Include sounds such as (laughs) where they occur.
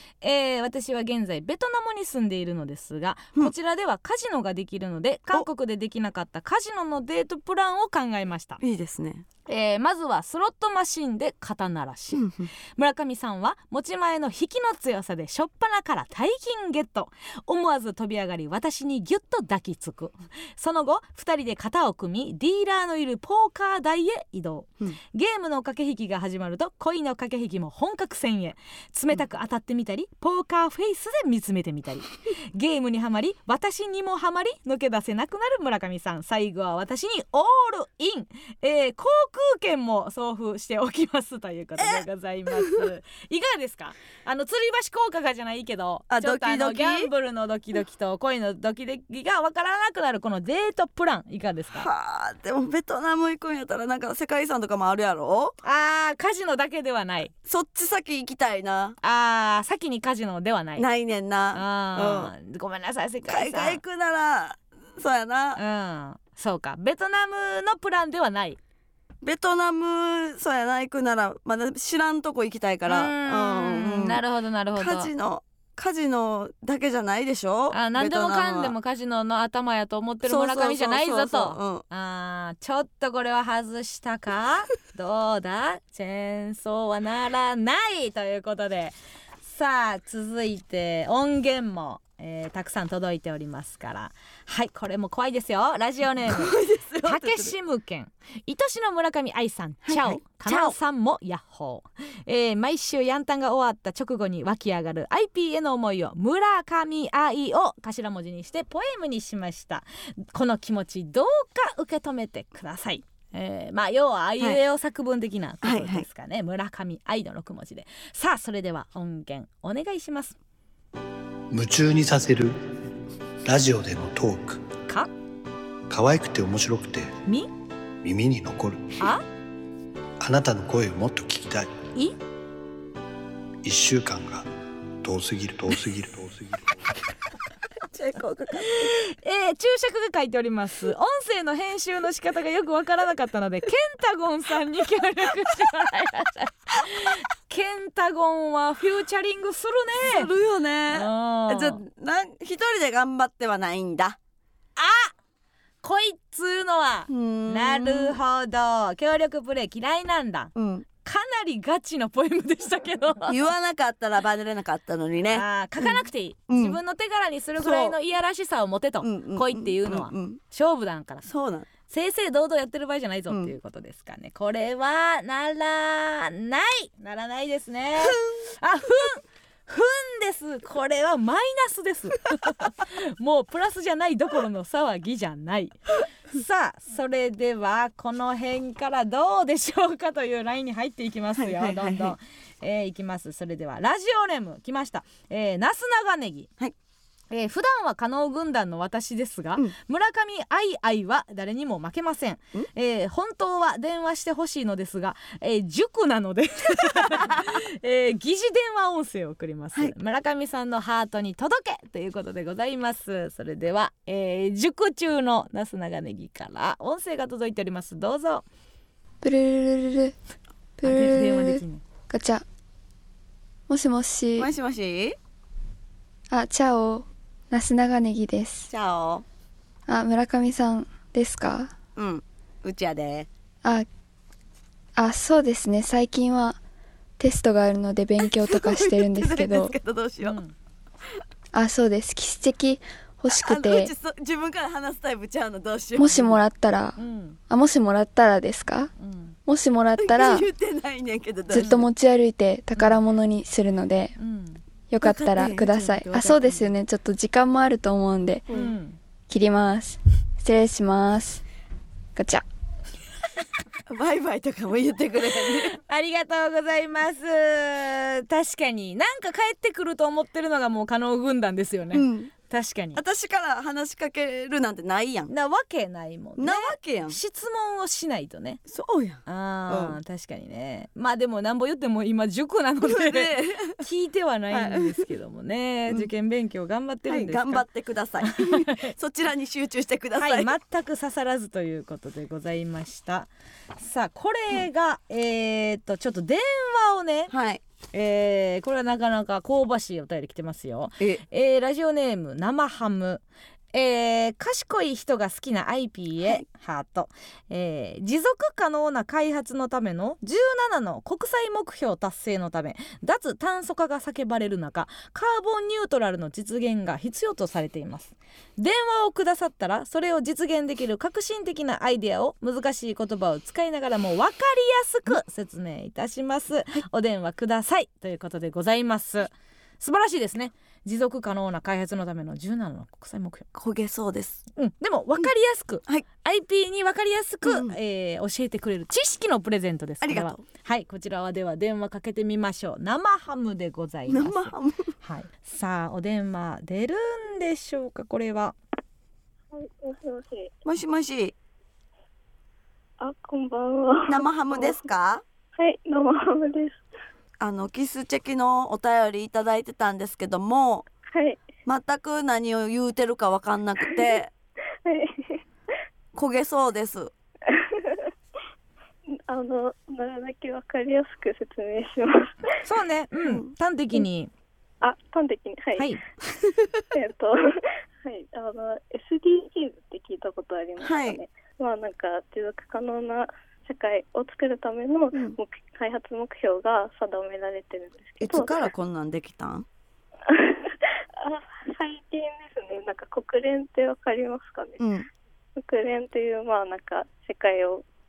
えー私は現在ベトナムに住んでいるのですがうんこちらではカジノができるので韓国でできなかったカジノのデートプランを考えました、いいですねえーまずはスロットマシンで肩慣らし村上さんは持ち前の引きの強さで初っ端から大金ゲット思わず飛び上がり私にギュッと抱きつくその後2人で肩を組みディーラーのいるポーカー台へ移動、うんゲームの駆け引きが始まると恋の駆け引きも本格戦へ冷たく当たってみたり、ポーカーフェイスで見つめて (laughs) みたりゲームにはまり私にもはまり抜け出せなくなる村上さん最後は私にオールイン、えー航空券も送付しておきますということでございますいかがですかあの吊り橋効果がじゃないけどあちょっとあのドキドキギャンブルのドキドキと恋のドキドキがわからなくなるこのデートプランいかがですかはあでもベトナム行くんやったらなんか世界遺産とかもあるやろあーカジノだけではないそっち先行きたいな、あー先にカジノではないないねんなあー、ごめんなさい世海界遺産外行くならそうやな、うん、そうかベトナムのプランではないベトナムそうやな行くならまだ知らんとこ行きたいかからうんなるほどなるほどカジノカジノだけじゃないでしょあ何でもかんでもっカジノの頭やと思ってる村上じゃないぞとあーちょっとこれは外したかどうだチェーンソーはならないということでさあ続いて音源も、えーたくさん届いておりますからはいこれも怖いですよラジオネームたけしむけん愛しの村上愛さんチャオ、はいかなおさんもヤッホー、えー毎週ヤンタンが終わった直後に湧き上がる IP への思いを村上愛を頭文字にしてポエムにしましたこの気持ちどうか受け止めてくださいえーまあ要はあいうえお作文的なことですかね、村上愛の6文字でさあそれでは音源お願いします夢中にさせるラジオでのトークか可愛くて面白くてみ耳に残るああなたの声をもっと聞きたいい一週間が遠すぎる遠すぎる遠すぎるえー注釈が書いております音声の編集の仕方がよくわからなかったのでケンタゴンさんに協力してもらいましたケンタゴンはフューチャリングするすねるよねうんじゃなん一人で頑張ってはないんだこいっつうのはななるほど協力プレイ嫌いなんだうん、かなりガチのポエムでしたけど (laughs) 言わなかったらバネれなかったのにねあー書かなくていい、うん自分の手柄にするぐらいのいやらしさを持てと、うんうん恋っていうのはんん勝負なんからそうなん正々堂々やってる場合じゃないぞうんっていうことですかね、これはならないならないですねあふんふんでですこれはマイナスです (laughs) もうプラスじゃないどころの騒ぎじゃないさあそれではこの辺からどうでしょうかというラインに入っていきますよ、はいはいはいはいどんどん、えーいきますそれではラジオネーム来ました、えー、ナス長ネギはいえー普段は加納軍団の私ですが、うん村上愛愛は誰にも負けません、えー本当は電話してほしいのですが、えー塾なので、えー疑似電話音声を送ります、はい村上さんのハートに届けということでございますそれでは、えー塾中のなす長ネギから音声が届いておりますどうぞプルルルルルプあルルでル電話ルでルきんねガチャもしもしもしもしあチャオナス長ネギですチャオあ村上さんですかうんうちやでああそうですね最近はテストがあるので勉強とかしてるんです知けっ (laughs) てるどんですけどどうしよう、うんあそうです基地的欲しあくのうてちそ自分から話すタイプちゃうのどうしようもしもらったらうんあもしもらったらですかうんもしもらっ (laughs) たら言ってないねんけどどうしずようっと持ち歩いて宝物にするのでうんよかったらくださよいかったよあそうですよねちょっと時間もあると思うんでうん切ります失礼しますガチャバイバイとかも言ってくれへんねありがとうございます確かになんか帰ってくると思ってるのがもう加納軍団ですよね、うん確かに私から話しかけるなんてないやんなわけないもんねなわけやん質問をしないとねそうやんあー、うん確かにねまあでもなんぼ言っても今塾なのでで (laughs) 聞いてはないんですけどもね、うん受験勉強頑張ってはるんいですか、頑張ってくださいそちらに集中してください、はい、全く刺さらずということでございましたさあこれが、えーっとちょっと電話をね、はいえーこれはなかなか香ばしいお便り来てますよええーラジオネーム生ハム、えー賢い人が好きな IP へ、はいハート、えー持続可能な開発のための17の国際目標達成のため脱炭素化が叫ばれる中カーボンニュートラルの実現が必要とされています電話をくださったらそれを実現できる革新的なアイデアを難しい言葉を使いながらも分かりやすく説明いたします、お電話くださいということでございます素晴らしいですね持続可能な開発のための17の国際目焦標げそうですうん、でも分かりやすく、うんはい IP に分かりやすく、うんえー教えてくれる知識のプレゼントですありがとうこれははいこちらはでは電話かけてみましょう生ハムでございます生ハムはい、さあお電話出るんでしょうかこれはもしもしあ、こんばんは。生ハムですかはい、どうもハムです。あのキスチェキのお便りいただいてたんですけどもはい、全く何を言うてるかわかんなくてはい。焦げそうですあの、なるだけわかりやすく説明します。そうねううん端的に、あ、端的に、はい。はいえっと、はい、あの、SDGs って聞いたことありますかね。はいまあ、なんか、持続可能な社会を作るための、ん目開発目標が定められてるんですけいど。つからこんなんできたん (laughs) あ、最近ですね。なんか、国連ってわかりますかね。うんうん国連というまあなんか世界を